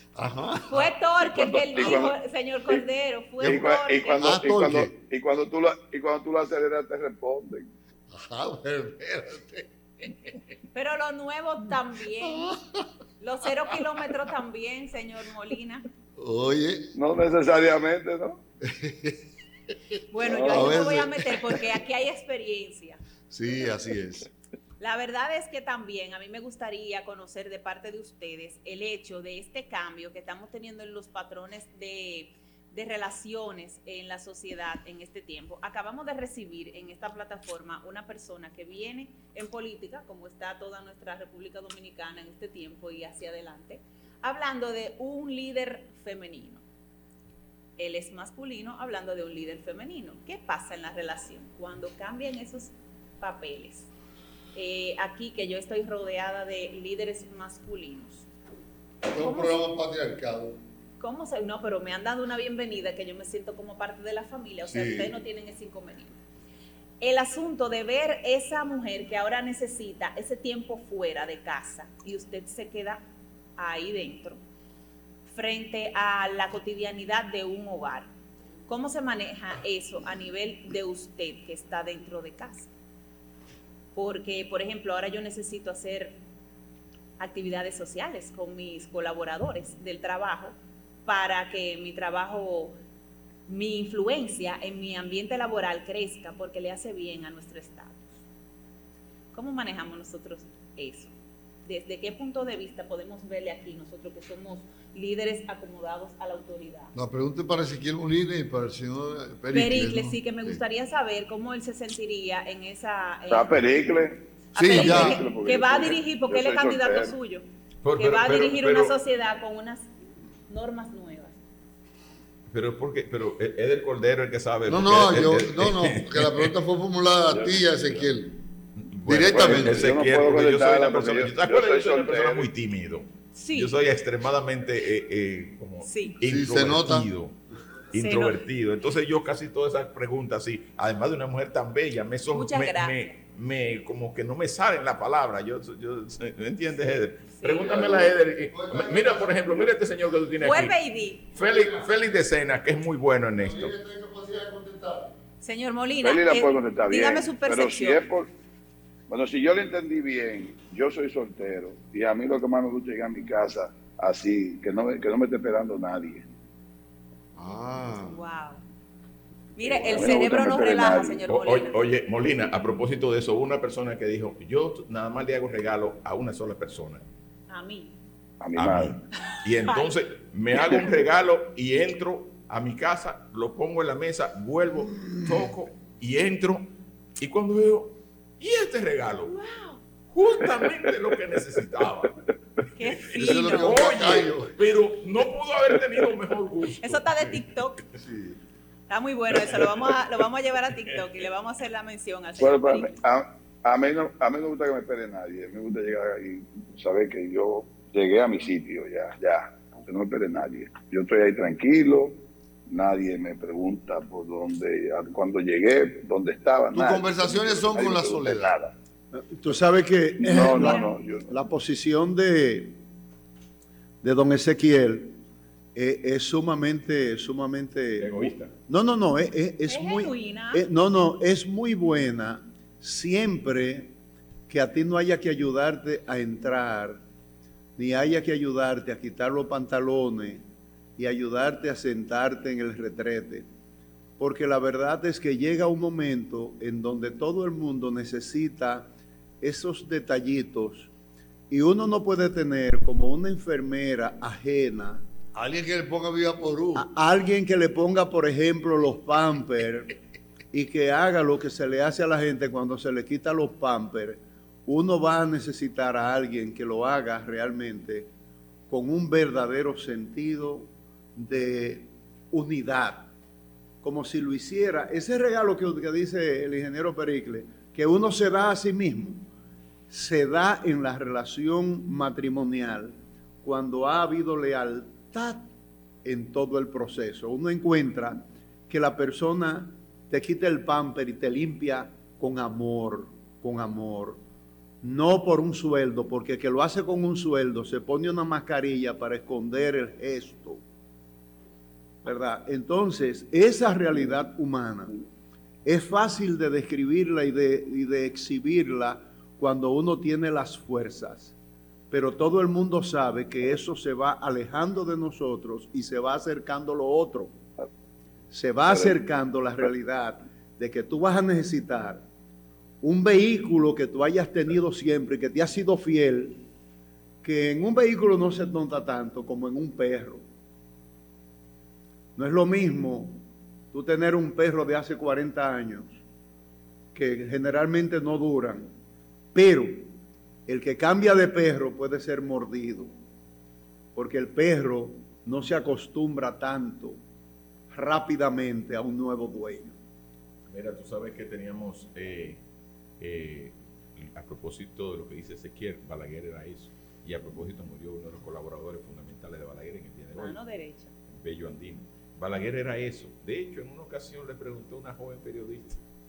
Ajá. Fue torque cuando- que él dijo, cuando- señor Cordero, fue Y, cua- torque. y cuando, Ah, y, cuando, torque. y, cuando tú lo, y cuando tú lo aceleras te responden. Ajá, pero espérate. Pero los nuevos también. Los cero kilómetros también, señor Molina. Oye, No necesariamente, ¿no? Bueno, No, yo ahí no me voy a meter porque aquí hay experiencia. sí, así es. La verdad es que también a mí me gustaría conocer de parte de ustedes el hecho de este cambio que estamos teniendo en los patrones de, relaciones en la sociedad en este tiempo. Acabamos de recibir en esta plataforma una persona que viene en política, como está toda nuestra República Dominicana en este tiempo y hacia adelante, hablando de un líder femenino. Él es masculino hablando de un líder femenino. ¿Qué pasa en la relación cuando cambian esos papeles? Eh, aquí que yo estoy rodeada de líderes masculinos. Es un programa patriarcado. ¿Cómo se.? No, pero me han dado una bienvenida que yo me siento como parte de la familia. O sea, Sí. ustedes no tienen ese inconveniente. El asunto de ver esa mujer que ahora necesita ese tiempo fuera de casa y usted se queda ahí dentro, frente a la cotidianidad de un hogar. ¿Cómo se maneja eso a nivel de usted que está dentro de casa? Porque, por ejemplo, ahora yo necesito hacer actividades sociales con mis colaboradores del trabajo para que mi trabajo, mi influencia en mi ambiente laboral crezca porque le hace bien a nuestro Estado. ¿Cómo manejamos nosotros eso? ¿Desde qué punto de vista podemos verle aquí nosotros que somos líderes acomodados a la autoridad? La pregunta es para Ezequiel Molina y para el señor Pericles. Pericles, ¿no? sí, que me gustaría saber cómo él se sentiría en esa... en- Está Pericles. a Sí, Pericles, ya. que- que va a dirigir, yo porque él es candidato soltero. suyo, Por- que pero- va a dirigir pero- una sociedad con unas normas nuevas. Pero porque, pero es es del Cordero el que sabe. No, no, yo, no, no, porque la pregunta fue formulada a ti y a Ezequiel. Bueno, Directamente. Ezequiel, Yo no yo soy una persona, yo- yo Yo soy una persona muy tímido. Sí. Yo soy extremadamente eh, eh, como Sí. Sí, introvertido. Se Introvertido. Entonces yo casi todas esas preguntas así, además de una mujer tan bella, me son, Muchas me, gracias. me- me- como que no me salen la palabra. Yo, yo, ¿me entiendes, Eder? Pregúntamela a Eder. y- Mira, por ejemplo, mira este señor que tú tienes Vuelve aquí. y di. Félix, Félix de Sena, que es muy bueno en esto. Señor Molina, Feli la eh, puede contestar bien. dígame su Pero si percepción. es por, bueno, si yo le entendí bien, yo soy soltero y a mí lo que más me gusta es llegar a mi casa así, que no, me- que no me esté esperando nadie. Ah. Wow. Mire, el cerebro gusta no meter relaja, nadie. señor o- Molina. oye, Molina, a propósito de eso, hubo una persona que dijo, yo nada más le hago regalo a una sola persona. A mí. A mi a madre. mí. Y entonces me hago un regalo y entro a mi casa, lo pongo en la mesa, vuelvo, toco y entro. Y cuando veo, ¿y este regalo? Justamente lo que necesitaba. Qué fino. Oye, pero no pudo haber tenido mejor gusto. Eso está de TikTok. Está muy bueno eso. Lo vamos, a, lo vamos a llevar a TikTok y le vamos a hacer la mención al señor Bueno, a, a mí no, a mí no me gusta que me espere nadie. Me gusta llegar y saber que yo llegué a mi sitio ya, ya. Que no me espere nadie. Yo estoy ahí tranquilo. Nadie me pregunta por dónde, cuando llegué, dónde estaba. Tus conversaciones son Nadie con la soledad. nada. Tú sabes que No, no, Mira. no. Yo, la posición de, de don Ezequiel eh, es sumamente, sumamente... Egoísta. No, no, no, es, es- es Es muy... eh, no, no, es muy buena siempre que a ti no haya que ayudarte a entrar, ni haya que ayudarte a quitar los pantalones y ayudarte a sentarte en el retrete. Porque la verdad es que llega un momento en donde todo el mundo necesita esos detallitos y uno no puede tener como una enfermera ajena Alguien que le ponga vida por U. a alguien que le ponga, por ejemplo, los pampers y que haga lo que se le hace a la gente cuando se le quita los pampers, uno va a necesitar a alguien que lo haga realmente con un verdadero sentido de unidad, como si lo hiciera. Ese regalo que, dice el ingeniero Pericle, que uno se da a sí mismo, se da en la relación matrimonial cuando ha habido lealtad en todo el proceso. Uno encuentra que la persona te quita el pamper y te limpia con amor, con amor. No por un sueldo, porque el que lo hace con un sueldo se pone una mascarilla para esconder el gesto. ¿Verdad? Entonces, esa realidad humana es fácil de describirla y de, y de exhibirla cuando uno tiene las fuerzas pero todo el mundo sabe que eso se va alejando de nosotros y se va acercando lo otro. Se va acercando la realidad de que tú vas a necesitar un vehículo que tú hayas tenido siempre, que te ha sido fiel, que en un vehículo no se nota tanto como en un perro. No es lo mismo tú tener un perro de hace 40 años, que generalmente no duran, pero el que cambia de perro puede ser mordido, porque el perro no se acostumbra tanto rápidamente a un nuevo dueño. Mira, tú sabes que teníamos, eh, eh, a propósito de lo que dice Ezequiel, Balaguer era eso. Y a propósito murió uno de los colaboradores fundamentales de Balaguer en el día de hoy. Mano derecha. Bello Andino. Balaguer era eso. De hecho, en una ocasión le preguntó a una joven periodista